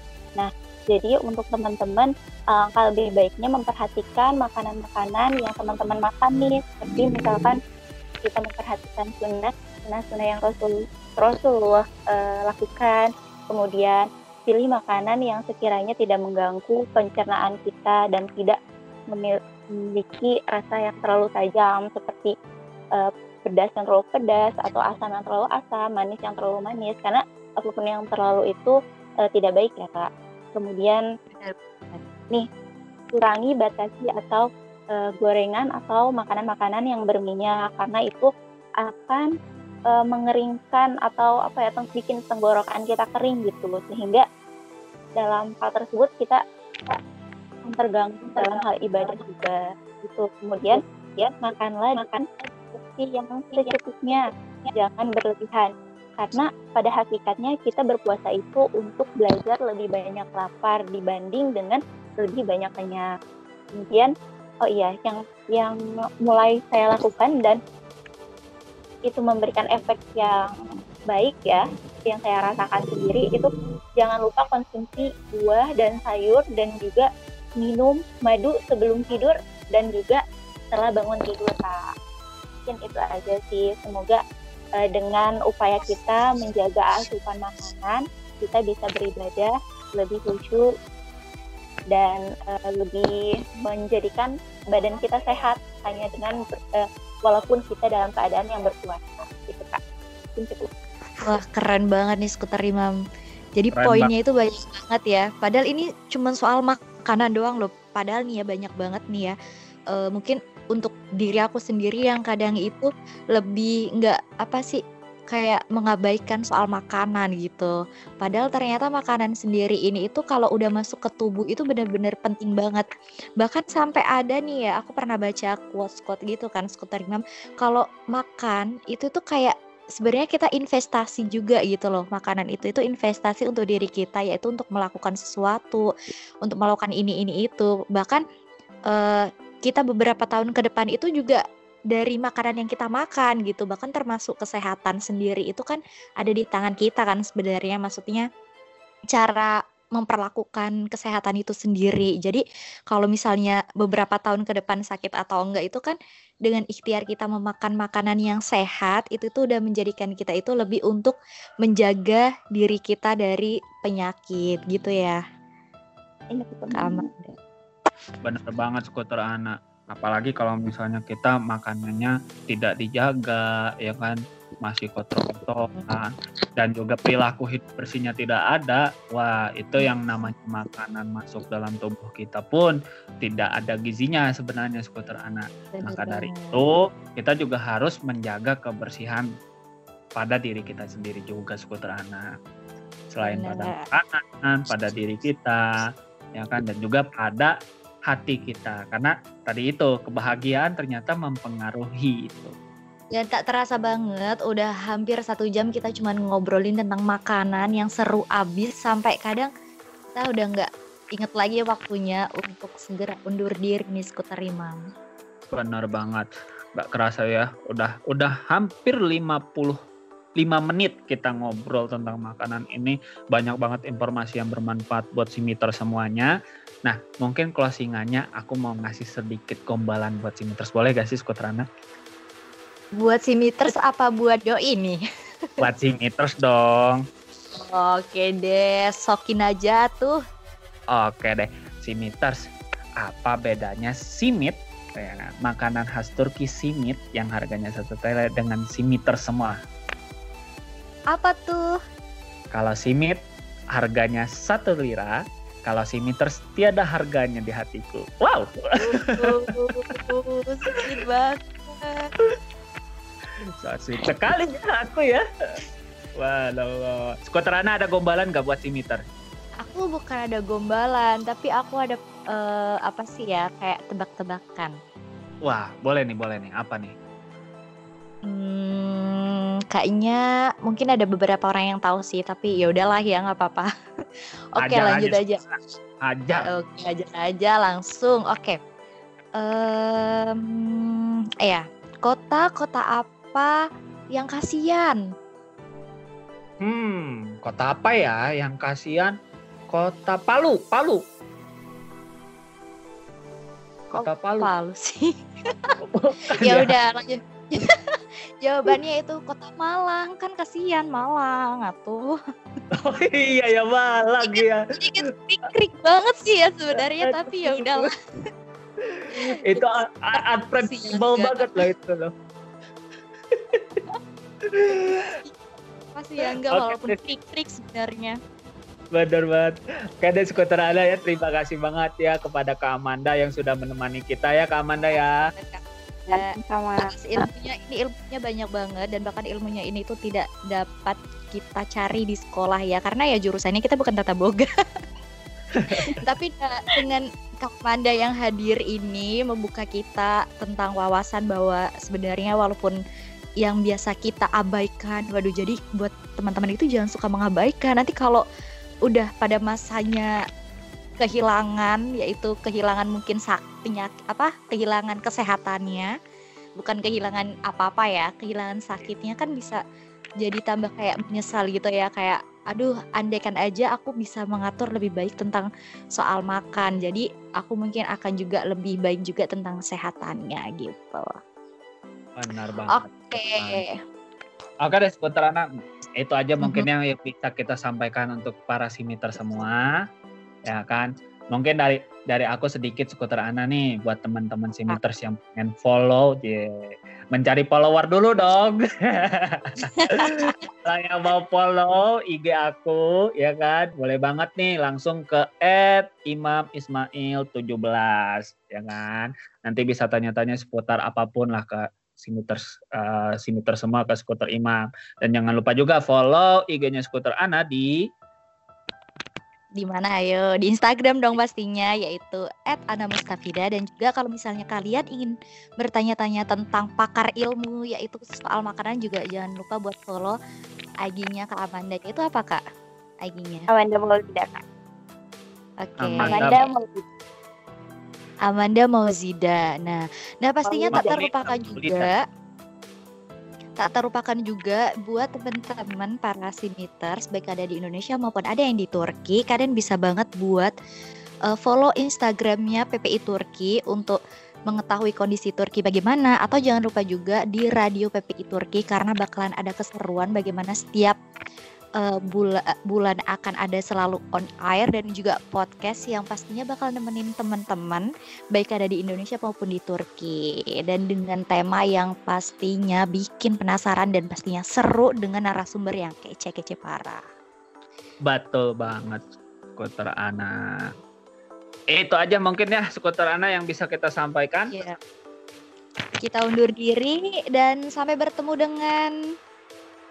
Nah, jadi untuk teman-teman, alangkah lebih baiknya memperhatikan makanan-makanan yang teman-teman makan nih, seperti misalkan kita memperhatikan sunnah, sunnah-sunnah yang Rasul, Rasulullah eh, lakukan, kemudian pilih makanan yang sekiranya tidak mengganggu pencernaan kita dan tidak memil- memiliki rasa yang terlalu tajam seperti eh, pedas yang terlalu pedas atau asam yang terlalu asam, manis yang terlalu manis. Karena apa pun yang terlalu itu eh, tidak baik ya kak. Kemudian nih kurangi batasi atau eh, gorengan atau makanan-makanan yang berminyak karena itu akan eh, mengeringkan atau apa ya teng- bikin tenggorokan kita kering gitu loh. Sehingga dalam hal tersebut kita terganggu dalam hal ibadah juga gitu. Kemudian ya makanlah makan seperti yang secukupnya. Jangan berlebihan. Karena pada hakikatnya kita berpuasa itu untuk belajar lebih banyak lapar dibanding dengan lebih banyak kenyang. Kemudian oh iya yang yang mulai saya lakukan dan itu memberikan efek yang baik ya yang saya rasakan sendiri itu jangan lupa konsumsi buah dan sayur dan juga minum madu sebelum tidur dan juga setelah bangun tidur Kak. Mungkin itu aja sih. Semoga eh, dengan upaya kita menjaga asupan makanan, kita bisa beribadah lebih khusyuk dan eh, lebih menjadikan badan kita sehat hanya dengan ber- eh, walaupun kita dalam keadaan yang berpuasa gitu kak. Cukup. Wah keren banget nih skuter Imam. Jadi Keren poinnya itu banyak banget ya. Padahal ini cuma soal makanan doang loh. Padahal nih ya banyak banget nih ya. Eh, mungkin untuk diri aku sendiri yang kadang itu lebih nggak apa sih kayak mengabaikan soal makanan gitu. Padahal ternyata makanan sendiri ini itu kalau udah masuk ke tubuh itu benar-benar penting banget. Bahkan sampai ada nih ya, aku pernah baca quotes-quotes gitu kan, skuter Imam. Kalau makan itu tuh kayak sebenarnya kita investasi juga gitu loh makanan itu itu investasi untuk diri kita yaitu untuk melakukan sesuatu untuk melakukan ini ini itu bahkan eh, kita beberapa tahun ke depan itu juga dari makanan yang kita makan gitu. Bahkan termasuk kesehatan sendiri itu kan ada di tangan kita kan sebenarnya. Maksudnya cara memperlakukan kesehatan itu sendiri. Jadi kalau misalnya beberapa tahun ke depan sakit atau enggak itu kan dengan ikhtiar kita memakan makanan yang sehat itu tuh udah menjadikan kita itu lebih untuk menjaga diri kita dari penyakit gitu ya. Amanda. Bener banget skuter anak. Apalagi kalau misalnya kita makanannya tidak dijaga, ya kan masih kotor-kotoran dan juga perilaku hidup bersihnya tidak ada. Wah, itu yang namanya makanan masuk dalam tubuh kita pun tidak ada gizinya sebenarnya skuter anak. Maka dari itu kita juga harus menjaga kebersihan pada diri kita sendiri juga skuter anak. Selain pada makanan, pada diri kita, ya kan, dan juga pada hati kita. Karena tadi itu kebahagiaan ternyata mempengaruhi itu. Dan tak terasa banget, udah hampir satu jam kita cuma ngobrolin tentang makanan yang seru abis sampai kadang kita udah nggak inget lagi waktunya untuk segera undur diri nih skuter Imam. Benar banget. Nggak kerasa ya, udah udah hampir 55 menit kita ngobrol tentang makanan ini. Banyak banget informasi yang bermanfaat buat si meter semuanya. Nah, mungkin closingannya aku mau ngasih sedikit gombalan buat si meters. Boleh gak sih, Skutrana? Buat si meters apa buat doi nih? Buat simiters dong. Oke deh, sokin aja tuh. Oke deh, simiters. Apa bedanya simit? Ya, makanan khas Turki simit yang harganya satu tele dengan simiter semua. Apa tuh? Kalau simit harganya satu lira, kalau simiters tiada harganya di hatiku. Wow, Uh, sweet banget. so sweet sekali ya aku ya. Skuter Ana ada gombalan gak buat simiter? Aku bukan ada gombalan, tapi aku ada eh, apa sih ya kayak tebak-tebakan. Wah, boleh nih, boleh nih. Apa nih? Hmm, kayaknya mungkin ada beberapa orang yang tahu sih, tapi ya udahlah ya nggak apa-apa. Oke, Ajar lanjut aja. Aja. Oke, aja aja langsung. Oke. Em, ya, kota-kota apa yang kasihan? Hmm, kota apa ya yang kasihan? Kota Palu, Palu. Kota Palu. Palu sih. Bukan ya udah lanjut. Jawabannya itu kota Malang kan kasihan Malang atuh. Oh iya ya Malang ya. Sedikit krik banget sih ya sebenarnya tapi ya udahlah. itu un- un- unpredictable banget loh itu loh. Pasti ya enggak Oke, walaupun krik-krik sebenarnya. Bener banget. Kade skuter Ana ya terima kasih banget ya kepada Kak Amanda yang sudah menemani kita ya Kak Amanda ya. Ya, sama atas ilmunya ini ilmunya banyak banget dan bahkan ilmunya ini tuh tidak dapat kita cari di sekolah ya karena ya jurusannya kita bukan tata boga. Tapi dengan Kak Manda yang hadir ini membuka kita tentang wawasan bahwa sebenarnya walaupun yang biasa kita abaikan, waduh jadi buat teman-teman itu jangan suka mengabaikan. Nanti kalau udah pada masanya kehilangan yaitu kehilangan mungkin sak apa kehilangan kesehatannya bukan kehilangan apa-apa ya kehilangan sakitnya kan bisa jadi tambah kayak menyesal gitu ya kayak aduh andaikan aja aku bisa mengatur lebih baik tentang soal makan jadi aku mungkin akan juga lebih baik juga tentang kesehatannya gitu Benar banget. oke Oke deh skuter Ana itu aja mungkin Mhm. yang yang bisa kita sampaikan untuk para simiter semua. Ya kan? Mungkin dari dari aku sedikit skuter Ana nih buat teman-teman simiters yang pengen follow, ye. mencari follower dulu dong. Kalau yang mau follow IG aku, ya kan, boleh banget nih langsung ke @imamismail17, ya kan. Nanti bisa tanya-tanya seputar apa pun lah ke simiters eh, simiter semua ke skuter Imam. Dan jangan lupa juga follow IG-nya skuter Ana di di mana ayo di Instagram dong pastinya yaitu @anamustafida dan juga kalau misalnya kalian ingin bertanya-tanya tentang pakar ilmu yaitu soal makanan juga jangan lupa buat follow IG-nya Kak Amanda itu apa Kak? IG-nya. Amanda mau tidak kak Oke. Amanda. Amanda mau Amanda Mauzida. Nah, nah pastinya tak Maulida. terlupakan Maulida. juga tak terlupakan juga buat teman-teman para simiters baik ada di Indonesia maupun ada yang di Turki kalian bisa banget buat uh, follow Instagramnya PPI Turki untuk mengetahui kondisi Turki bagaimana atau jangan lupa juga di radio PPI Turki karena bakalan ada keseruan bagaimana setiap uh, bula- bulan akan ada selalu on air dan juga podcast yang pastinya bakal nemenin teman-teman baik ada di Indonesia maupun di Turki dan dengan tema yang pastinya bikin penasaran dan pastinya seru dengan narasumber yang kece-kece parah. Betul banget skuter Ana. Itu aja mungkin ya skuter Ana yang bisa kita sampaikan. Ya. Kita undur diri dan sampai bertemu dengan